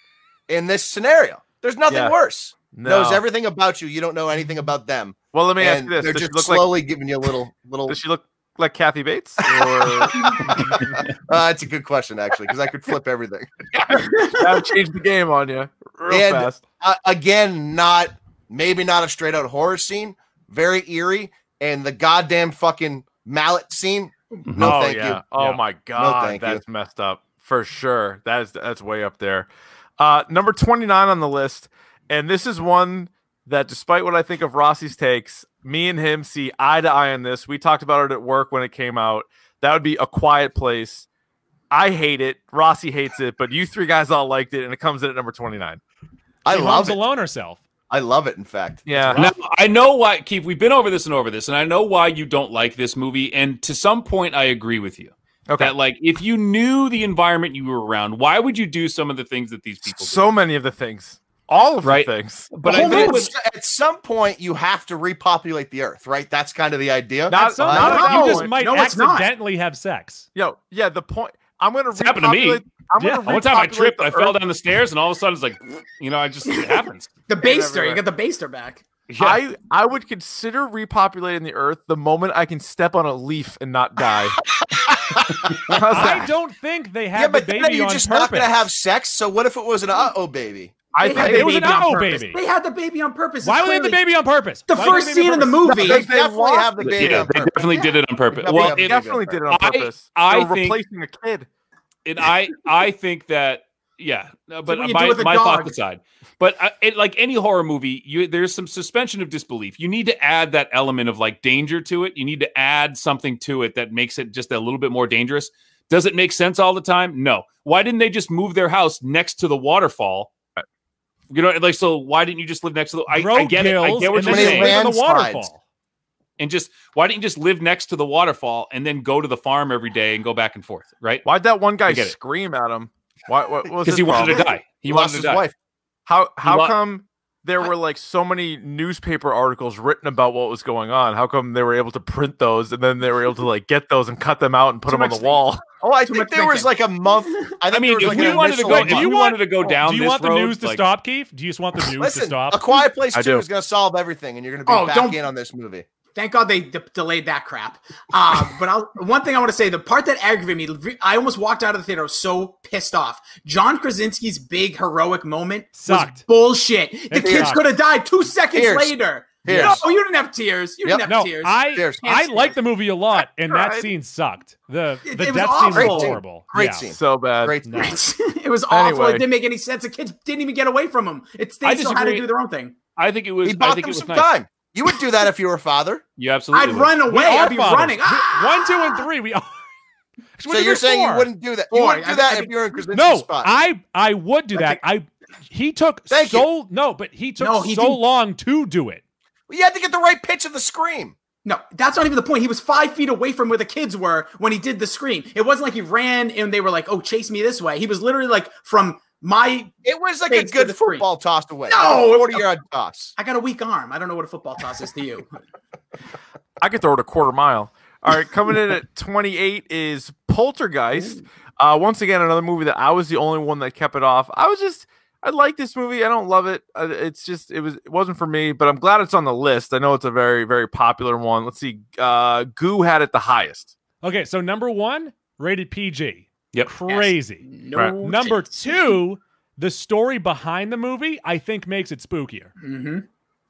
in this scenario? There's nothing Yeah. worse. no Knows everything about you. You don't know anything about them. well let me ask And you this they're does she just look like slowly giving you a little, little. does she look like kathy bates or Uh, that's a good question, actually, because I could flip everything. that changed the game on you real And- fast uh, again, not maybe not a straight out horror scene, very eerie, and the goddamn fucking mallet scene. No, oh thank yeah. you. Oh Yeah. my god, thank you. that's messed up for sure. That is that's way up there. Uh, number twenty nine on the list, and this is one that, despite what I think of Rossi's takes, me and him see eye to eye on this. We talked about it at work when it came out. That would be a quiet place. I hate it. Rossi hates it, but you three guys all liked it, and it comes in at number twenty nine. I She love hums it. alone herself. I love it. In fact, Yeah, Now, I know why, Keith. We've been over this and over this, and I know why you don't like this movie. And to some point, I agree with you okay. that, like, if you knew the environment you were around, why would you do some of the things that these people So many of the things, all of Right. the things. do? But Well, I think no, with- it's- at some point you have to repopulate the earth, right? That's kind of the idea. Not- At some not point, at you just all. might No, it's not. accidentally have sex. Yo, yeah. The point. I'm gonna. It's happened to me. repopulate- I'm Yeah. gonna one time I repopulate tripped, the I fell earth. down the stairs, and all of a sudden it's like, you know, I just it happens. The baster, everywhere. you got the baster back. I I would consider repopulating the Earth the moment I can step on a leaf and not die. How's I that? don't think they had yeah, but the then baby you're on just purpose. not going to have sex. So what if it was an uh oh baby? I They think had they the it was an baby on owl purpose. baby. They had the baby on purpose. It's Why would they have the clearly- baby on purpose? The Why would they first have the scene in baby the on purpose? movie. They, they definitely lost have the it. baby. yeah, on they purpose. definitely did it on purpose. Yeah, Well, yeah, it, yeah. definitely did it on I- purpose. I They're think- replacing a kid. and I I think that yeah, no, but what you do my, with a my thoughts dog. aside, but I, it, like any horror movie, you there's some suspension of disbelief. You need to add that element of like danger to it. You need to add something to it that makes it just a little bit more dangerous. Does it make sense all the time? No. Why didn't they just move their house next to the waterfall? You know, like so. Why didn't you just live next to the? I, I get it. I Roadkills get what and you're then they many saying. live in the landslides. waterfall. And just why didn't you just live next to the waterfall and then go to the farm every day and go back and forth, right? Why'd that one guy I get it. scream at him? Why? What, what was Because his he wanted problem? to die. He, He wanted lost to his die. wife. How how wa- come there were like so many newspaper articles written about what was going on? How come they were able to print those and then they were able to like get those and cut them out and put Too them on the much wall? Oh, I think much there was like a month. I, think I there mean, was if like we an wanted to initial go, month. if you want- wanted to go down, Do you this want the road, news to like- stop, Keith? Do you just want the news Listen, to stop? A Quiet Place I 2 do. is going to solve everything, and you're going to be Oh, back don't- in on this movie. Thank God they de- delayed that crap. Uh, but I'll, one thing I want to say, the part that aggravated me, I almost walked out of the theater. I was so pissed off. John Krasinski's big heroic moment was Sucked. bullshit. The It kids sucked. could have died two seconds Tears. later. Tears. No, you didn't have tears. You Yep. didn't have No, tears. I Tears. I like the movie a lot, and that Right. scene sucked. The It- the it was death awful. scene Great was scene. horrible. Great Yeah. scene. So bad. Great. No. it was awful. Anyway. It didn't make any sense. The kids didn't even get away from him. It's they I still had to disagree. do their own thing. I think it was. He I bought think it them was some nice. time. You would do that if you were a father. You absolutely. I'd would. run We away. are I'd be fathers. running. We- Ah! One, two, and three. We are. Actually, so you're what did we do saying you four? wouldn't do that. You Four. wouldn't I- do that I if think- you were in Krasinski's No, spot. I I would do that. I he took Thank you. so no, but he took No, he so didn't. long to do it. you had to get the right pitch of the scream. No, that's not even the point. He was five feet away from where the kids were when he did the scream. It wasn't like he ran and they were like, "Oh, chase me this way." He was literally like, "From my, It was like Thanks a to good the scream. football tossed away. No, forty yard toss. I got a weak arm. I don't know what a football toss is to you." I could throw it a quarter mile. All right, coming in at 28 is Poltergeist. Uh, once again, another movie that I was the only one that kept it off. I was just, I like this movie. I don't love it. Uh, It's just, it was, it wasn't for me. But I'm glad it's on the list. I know it's a very, very popular one. Let's see. Uh, Goo had it the highest. Okay, so number one, rated PG. Yep. Crazy. No Right. Number two, the story behind the movie, I think makes it spookier. hmm